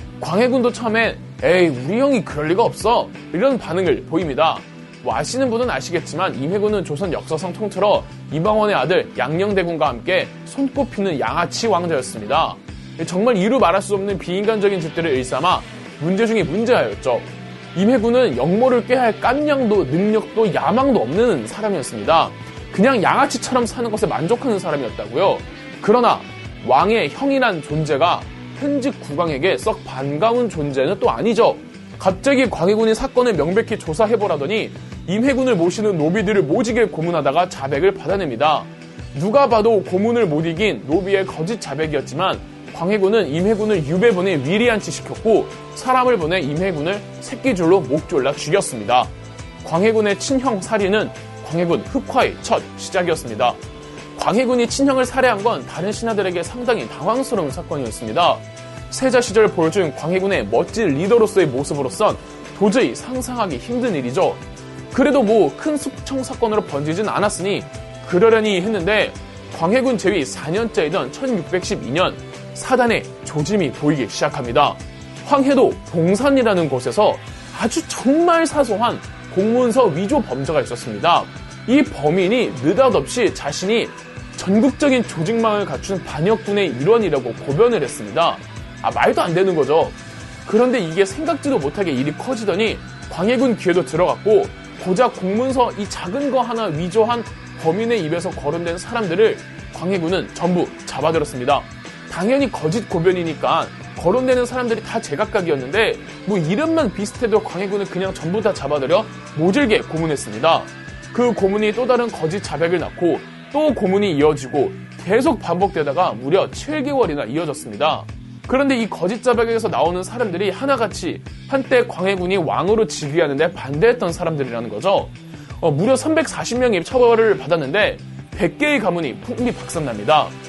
광해군도 처음엔 에이 우리 형이 그럴 리가 없어 이런 반응을 보입니다. 뭐 아시는 분은 아시겠지만 임해군은 조선 역사상 통틀어 이방원의 아들 양녕대군과 함께 손꼽히는 양아치 왕자였습니다. 정말 이루 말할 수 없는 비인간적인 짓들을 일삼아 문제 중에 문제하였죠. 임해군은 역모를 꾀할 깐냥도 능력도 야망도 없는 사람이었습니다. 그냥 양아치처럼 사는 것에 만족하는 사람이었다고요. 그러나 왕의 형이란 존재가 현직 국왕에게 썩 반가운 존재는 또 아니죠. 갑자기 광해군이 사건을 명백히 조사해보라더니 임해군을 모시는 노비들을 모지게 고문하다가 자백을 받아냅니다. 누가 봐도 고문을 못 이긴 노비의 거짓 자백이었지만 광해군은 임해군을 유배본에 위리한치 시켰고 사람을 보내 임해군을 새끼줄로 목 졸라 죽였습니다. 광해군의 친형 살인은 광해군 흑화의 첫 시작이었습니다. 광해군이 친형을 살해한 건 다른 신하들에게 상당히 당황스러운 사건이었습니다. 세자 시절 보여준 광해군의 멋진 리더로서의 모습으로선 도저히 상상하기 힘든 일이죠. 그래도 뭐 큰 숙청 사건으로 번지진 않았으니 그러려니 했는데 광해군 제위 4년째이던 1612년 사단의 조짐이 보이기 시작합니다. 황해도 봉산이라는 곳에서 아주 정말 사소한 공문서 위조 범죄가 있었습니다. 이 범인이 느닷없이 자신이 전국적인 조직망을 갖춘 반역군의 일원이라고 고변을 했습니다. 아, 말도 안 되는 거죠. 그런데 이게 생각지도 못하게 일이 커지더니 광해군 귀에도 들어갔고 고작 공문서 이 작은 거 하나 위조한 범인의 입에서 거론된 사람들을 광해군은 전부 잡아들었습니다. 당연히 거짓 고변이니까 거론되는 사람들이 다 제각각이었는데 뭐 이름만 비슷해도 광해군은 그냥 전부 다 잡아들여 모질게 고문했습니다. 그 고문이 또 다른 거짓 자백을 낳고 또 고문이 이어지고 계속 반복되다가 무려 7개월이나 이어졌습니다. 그런데 이 거짓 자백에서 나오는 사람들이 하나같이 한때 광해군이 왕으로 즉위하는데 반대했던 사람들이라는 거죠. 어, 무려 340명이 처벌을 받았는데 100개의 가문이 풍비 박산납니다.